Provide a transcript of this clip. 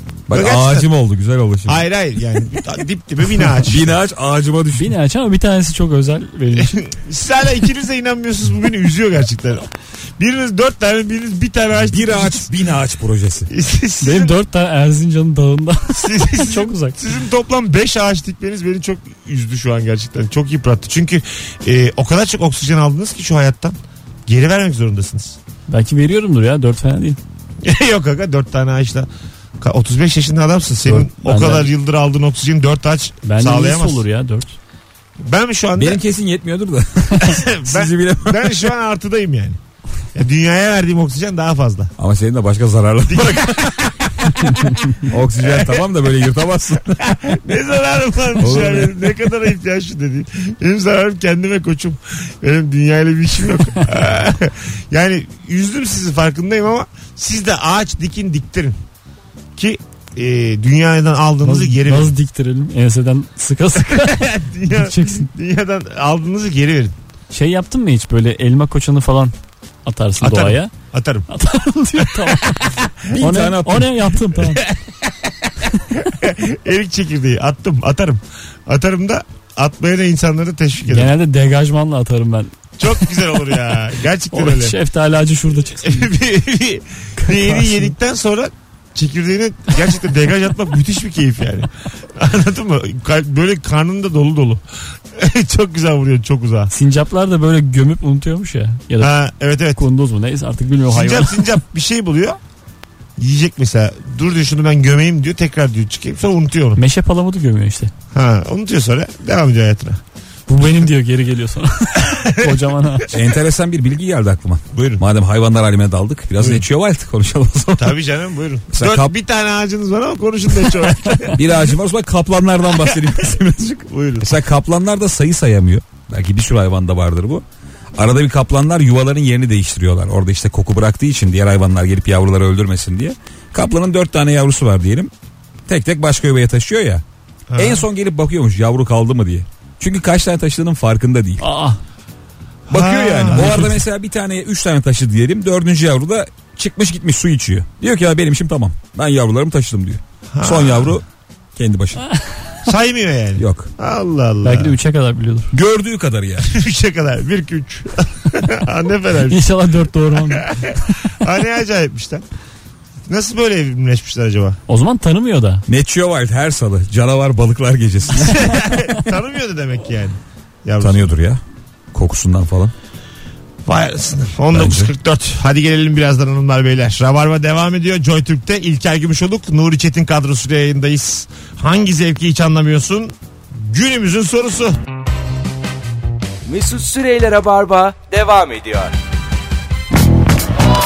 Bak Bak ağacım oldu güzel oldu şimdi. Hayır hayır yani ta- dip dibe bin ağaç. Bin ağaç ağacıma düştü. Bin aç ama bir tanesi çok özel verilmiş. Siz hala ikiniz de inanmıyorsunuz bu beni üzüyor gerçekten. Biriniz dört tane biriniz bir tane ağaç. Bir ağaç bin ağaç projesi. Siz- sizin, Benim dört tane Erzincan'ın dağında. siz- sizin- çok uzak. Sizin toplam 5 ağaç dikmeniz beni çok üzdü şu an gerçekten. Çok yıprattı. Çünkü e, o kadar çok oksijen aldınız ki şu hayattan. Geri vermek zorundasınız. Belki veriyorumdur ya dört tane değil. Yok aga 4 tane ağaçla. Ka- 35 yaşında adamsın. Senin Dört- o kadar benden- yıldır aldığın oksijeni 4 ağaç Benden iyisi sağlayamazsın. olur ya dört. Ben mi şu anda Benim kesin yetmiyordur da. ben, Sizi bilemem. ben şu an artıdayım yani. Ya dünyaya verdiğim oksijen daha fazla. Ama senin de başka zararlar var. Oksijen tamam da böyle yırtamazsın. Ne zararım varmış Olur ya mu? benim. Ne kadar ayıp ya şu dediğim. Benim zararım kendime koçum. Benim dünyayla bir işim yok. yani üzdüm sizi farkındayım ama siz de ağaç dikin diktirin. Ki e, dünyadan aldığınızı Nasıl, geri verin. nasıl diktirelim? Enseden sıka sıka Dünya, dikeceksin. dünyadan aldığınızı geri verin. Şey yaptın mı hiç böyle elma koçanı falan atarsın Atarım. doğaya? Atarım. Atarım diyor tamam. Bin o, tane ne, attım. o ne yaptım tamam. Erik çekirdeği attım atarım. Atarım da atmaya da insanları teşvik ederim. Genelde degajmanla atarım ben. Çok güzel olur ya. Gerçekten O öyle. şeftali ağacı şurada çıksın. bir, bir, bir yeri yedikten sonra çekirdeğini gerçekten degaj atmak müthiş bir keyif yani. Anladın mı? Kalp- Böyle karnında dolu dolu. çok güzel vuruyor çok uzağa. Sincaplar da böyle gömüp unutuyormuş ya. Ya da Ha, evet evet. kunduz mu neyse artık bilmiyorum hayvan. Sincap sincap bir şey buluyor. Yiyecek mesela. Dur diyor şunu ben gömeyim diyor. Tekrar diyor çıkayım. Sonra unutuyor onu. Meşe palamudu gömüyor işte. Ha, unutuyor sonra. Devam ediyor hayatına. Bu benim diyor geri geliyor sonra. Kocaman ağaç. Enteresan bir bilgi geldi aklıma. Buyurun. Madem hayvanlar alemine daldık biraz Buyurun. Nature Wild konuşalım o zaman. Tabii canım buyurun. Mesela Dört, kap- bir tane ağacınız var ama konuşun da çok. bir ağacım var o zaman kaplanlardan bahsedeyim size birazcık. buyurun. Mesela kaplanlar da sayı sayamıyor. Belki bir sürü hayvanda vardır bu. Arada bir kaplanlar yuvaların yerini değiştiriyorlar. Orada işte koku bıraktığı için diğer hayvanlar gelip yavruları öldürmesin diye. Kaplanın dört tane yavrusu var diyelim. Tek tek başka yuvaya taşıyor ya. Ha. En son gelip bakıyormuş yavru kaldı mı diye. Çünkü kaç tane taşıdığının farkında değil. Aa, Bakıyor Ha. yani. O arada mesela bir tane üç tane taşıdı diyelim. Dördüncü yavru da çıkmış gitmiş su içiyor. Diyor ki ya benim işim tamam. Ben yavrularımı taşıdım diyor. Son yavru kendi başına. Saymıyor yani. Yok. Allah Allah. belki de 3'e kadar biliyordur. Gördüğü kadar yani. Üçe kadar. Bir iki üç. Ha, ne fena bir şey. İnşallah 4 doğurmam. Ha, ne acayipmiş lan. Nasıl böyle evrimleşmişler acaba? o zaman tanımıyor da. Nature Wild her salı canavar balıklar gecesi. Tanımıyordu demek ki yani. Yavrusu. Tanıyordur ya. Kokusundan falan. Vay arasını. 19.44. Hadi gelelim birazdan hanımlar beyler. Rabarba devam ediyor. Joy Türk'te İlker Gümüşoluk, Nuri Çetin kadrosuyla yayındayız. Hangi zevki hiç anlamıyorsun? Günümüzün sorusu. Mesut Süreyler'e barba devam ediyor.